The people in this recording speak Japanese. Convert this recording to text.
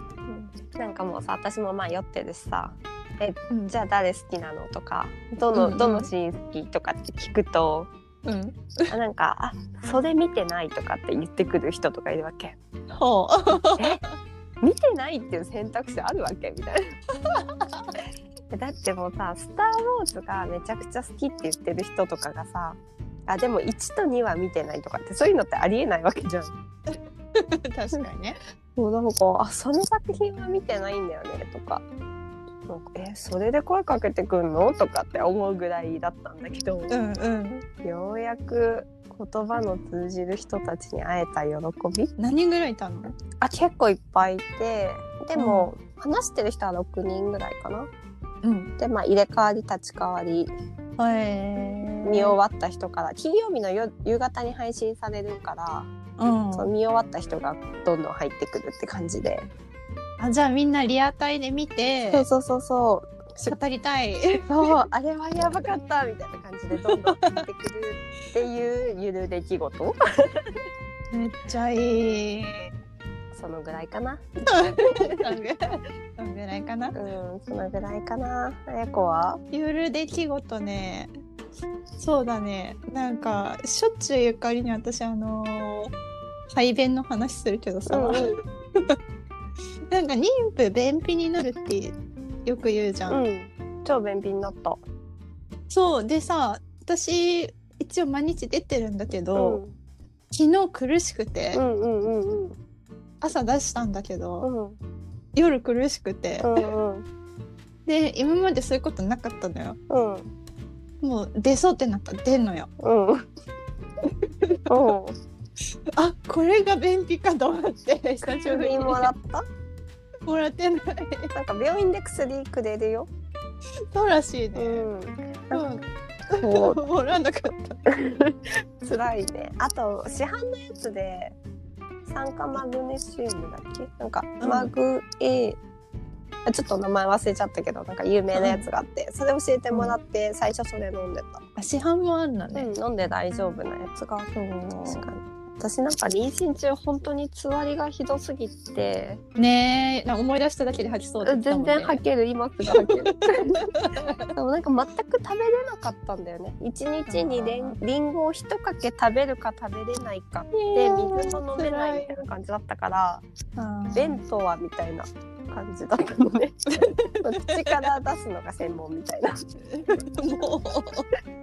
なんかもうさ私もまあ酔ってるしさ「じゃあ誰好きなの?」とか「どうんうのんどのシーン好き?」とかって聞くと。うんあなんか「あそれ見てない」とかって言ってくる人とかいるわけほ「見てない」っていう選択肢あるわけみたいなだってもうさ「スター・ウォーズ」がめちゃくちゃ好きって言ってる人とかがさあでも1と2は見てないとかってそういうのってありえないわけじゃん。う 確かにねもうなんか「あその作品は見てないんだよね」とか「なんかえそれで声かけてくんの?」とかって思うぐらいだったんだけど、うんうんようやく言葉の通じる人たちに会えた喜び何人ぐらいいたのあ結構いっぱいいてでも、話してる人は6人ぐらいかなうんでまあ入れ替わり立ち替わりはい。見終わった人から金曜日の夜夕方に配信されるから、うんそ。の見終わった人がどんどん入ってくるって感じで、あ、じゃあみんなリアタイで見てそうそうそうそう語りたい。そうあれはやばかったみたいな感じでどんどん入ってくるっていうゆる出来事 めっちゃ いい。そのぐらいかなそんぐそんぐらいかな。うんそのぐらいかなあやこは夜出来事ね。そうだね。なんかしょっちゅうゆかりに私あのー排便の話するけどさ、う なんか妊婦便秘になるってよく言うじゃん。ん、うん、超便秘になったそうでさ、私一応毎日出てるんだけど、昨日苦しくて、うんうんうんうん朝出したんだけど、うん夜苦しくて、うんうんで今までそういうことなかったのよ。うんもう出そうってなったら出んのよ。うんうんあこれが便秘かと思って久しぶり薬にももららったってない。なんか病院で薬くれるよ、そうらしいね。ん、うん、こもらわなかった。う辛いねあと市販のやつで酸化マグネシウムだっけなんかうんマグ A、あちょっと名前忘れちゃったけどなんか有名なやつがあってそれ教えてもらって最初それ飲んでた、あ市販もあんだね。うん、飲んで大丈夫なやつが確そかに私なんか妊娠中本当につわりがひどすぎてうねえなんか思い出しただけで吐きそうだ全ったもんね然吐ける今すぐ吐 けるでもなんか全く食べれなかったんだよね一日にりんりんごを一かけ食べるか食べれないかで水も飲めないみたいな感じだったからうん弁当はみたいな感じだったのね口から出すのが専門みたいなも